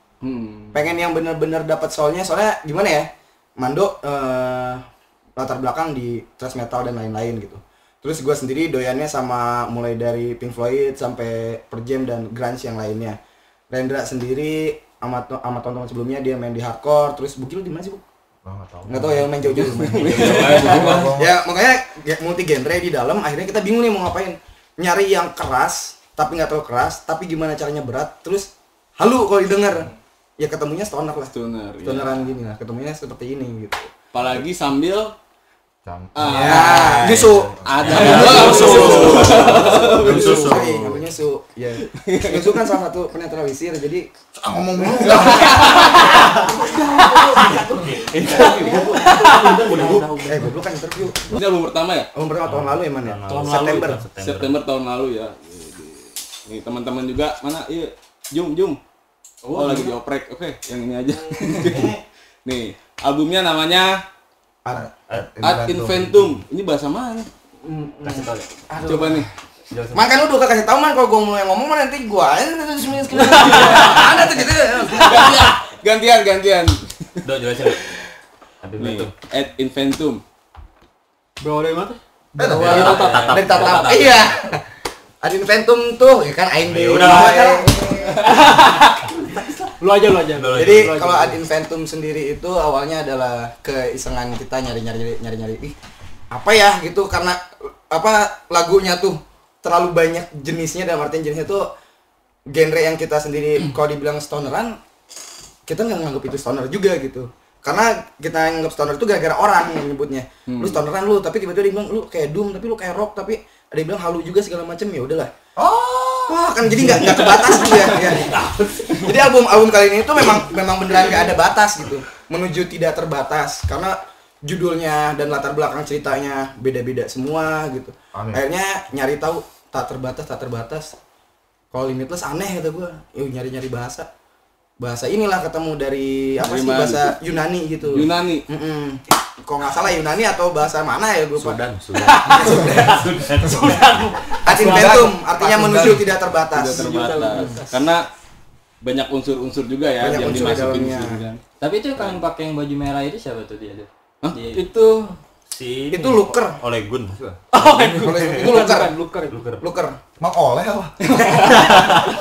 hmm. Pengen yang bener-bener dapat soalnya, soalnya gimana ya? Mando eh, latar belakang di thrash metal dan lain-lain gitu. Terus gue sendiri doyannya sama mulai dari Pink Floyd sampai Per Jam dan grunge yang lainnya. Rendra sendiri sama sama teman-teman sebelumnya dia main di hardcore, terus Bukil di mana sih, Bu? Nggak tahu. nggak tahu ya main jauh-jauh. Ya makanya ya, multi genre di dalam akhirnya kita bingung nih mau ngapain. Nyari yang keras tapi nggak terlalu keras tapi gimana caranya berat terus halu kalau didengar. Ya ketemunya stoner lah. Stoner, ya. stoneran gini lah ketemunya seperti ini gitu. Apalagi sambil Ah, ya nyusu ada nyusu Nyusu. Nyusu ya nyusu kan salah satu penetralisir jadi Ah, ngomong mulu. eh goblok kan interview. Ini album pertama ya? Oh berapa tahun lalu ya? Man ya September. September. Tahun lalu ya. Nih teman-teman juga mana? Iya Jum Jum. Oh, lagi dioprek oke yang ini aja. Nih albumnya namanya Art Ad Inventum ini bahasa mana Kasih tau ya. coba nih Man kan lu udah kasih tau man kalau gua mulai ngomong man nanti gua aja nanti sembilan sekali. Ada tuh gitu. gantian gantian Do jelasin. Tapi nih betul. Ad Inventum Bawa dari mana? Dari tatap. Dari tatap. Iya. Ada inventum tuh, ya kan Ain Ya udah. Lu aja lu aja. Lu. Jadi aja. kalau ad inventum sendiri itu awalnya adalah keisengan kita nyari-nyari nyari-nyari ih apa ya gitu karena apa lagunya tuh terlalu banyak jenisnya dan artinya jenisnya tuh genre yang kita sendiri kalau dibilang stoneran kita nggak nganggap itu stoner juga gitu karena kita nganggap stoner itu gara-gara orang yang nyebutnya lu stoneran lu tapi tiba-tiba dia bilang lu kayak doom tapi lu kayak rock tapi ada yang bilang halu juga segala macam ya udahlah Wah kan jadi nggak nggak kebatas gitu ya. ya. Jadi album album kali ini tuh memang memang beneran nggak ada batas gitu. Menuju tidak terbatas karena judulnya dan latar belakang ceritanya beda-beda semua gitu. Aneh. Akhirnya nyari tahu tak terbatas tak terbatas. Kalau limitless aneh kata gua. Yuk nyari-nyari bahasa. Bahasa inilah ketemu dari apa sih bahasa Yunani gitu. Yunani Mm-mm. Kalau nggak salah Yunani atau bahasa mana ya gue lupa. Sudan, Sudan. Ad infinitum artinya menuju tidak terbatas. tidak terbatas karena banyak unsur-unsur juga ya Banyak yang dimasukin di sini kan. Tapi itu yang kalian pakai yang baju merah itu siapa tuh dia tuh? Hah? Itu Si Itu Luker. Oleh Gun. itu luker. Luker. Luker. Luker. Mang oleh apa?